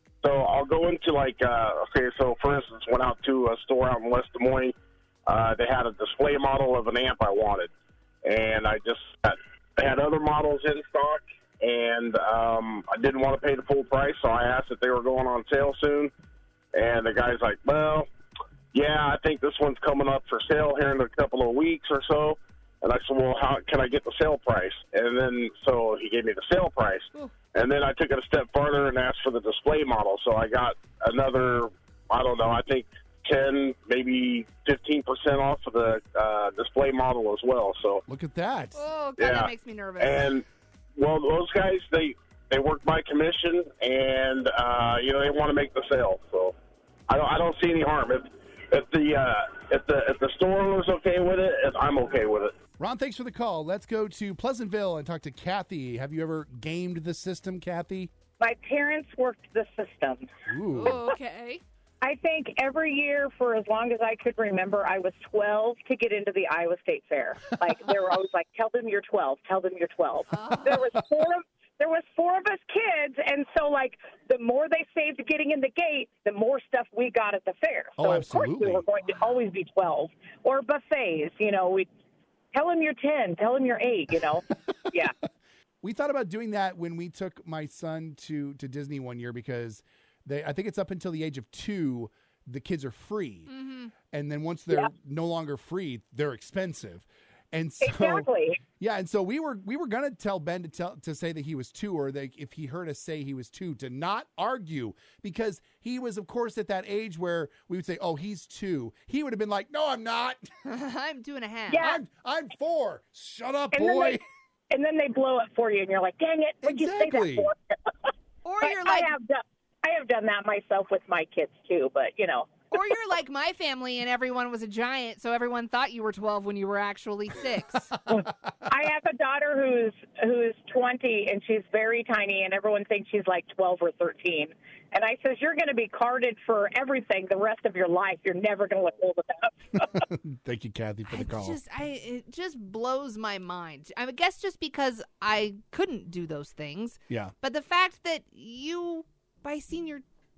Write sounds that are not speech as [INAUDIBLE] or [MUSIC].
So I'll go into like uh, okay, so for instance, went out to a store out in West Des Moines. Uh, they had a display model of an amp I wanted, and I just they had other models in stock, and um, I didn't want to pay the full price, so I asked if they were going on sale soon, and the guy's like, well, yeah, I think this one's coming up for sale here in a couple of weeks or so. And I said, well, how can I get the sale price? And then so he gave me the sale price. And then I took it a step further and asked for the display model. So I got another, I don't know, I think 10, maybe 15% off of the uh, display model as well. So Look at that. Oh, God, Yeah. that makes me nervous. and well, those guys they they work by commission, and uh, you know they want to make the sale. So I don't I don't see any harm if if the uh, if the if the store owner's okay with it, if I'm okay with it. Ron, thanks for the call. Let's go to Pleasantville and talk to Kathy. Have you ever gamed the system, Kathy? My parents worked the system. Ooh. Oh, okay. [LAUGHS] I think every year for as long as I could remember, I was 12 to get into the Iowa State Fair. Like they were always like, "Tell them you're 12. Tell them you're 12." There was four. Of, there was four of us kids, and so like the more they saved getting in the gate, the more stuff we got at the fair. Oh, So of course absolutely. we were going to always be 12 or buffets. You know, we tell them you're 10. Tell them you're eight. You [LAUGHS] know, yeah. we thought about doing that when we took my son to to Disney one year because they I think it's up until the age of two the kids are free, Mm-hmm. and then once they're no longer free, they're expensive, and so Exactly. [LAUGHS] yeah, and so we were we were gonna tell Ben to tell to say that he was two, or that if he heard us say he was two, to not argue because he was of course at that age where we would say, oh, he's two, he would have been like, no, I'm not, I'm doing a half. Yeah. I'm I'm four, shut up, And then boy. they- And then they blow it for you, and you're like, "Dang it! What'd you Exactly. say that for?" Or But you're like, I have done, I have done that myself with my kids too, but you know, or you're like my family, and everyone was a giant, so everyone thought you were 12 when you were actually six. I have a daughter who's who's 20 and she's very tiny and everyone thinks she's like 12 or 13. And I says you're going to be carded for everything the rest of your life. You're never going to look old enough. [LAUGHS] Thank you, Kathy, for the It call. just I it just blows my mind. I guess just because I couldn't do those things, yeah. but the fact that you buy senior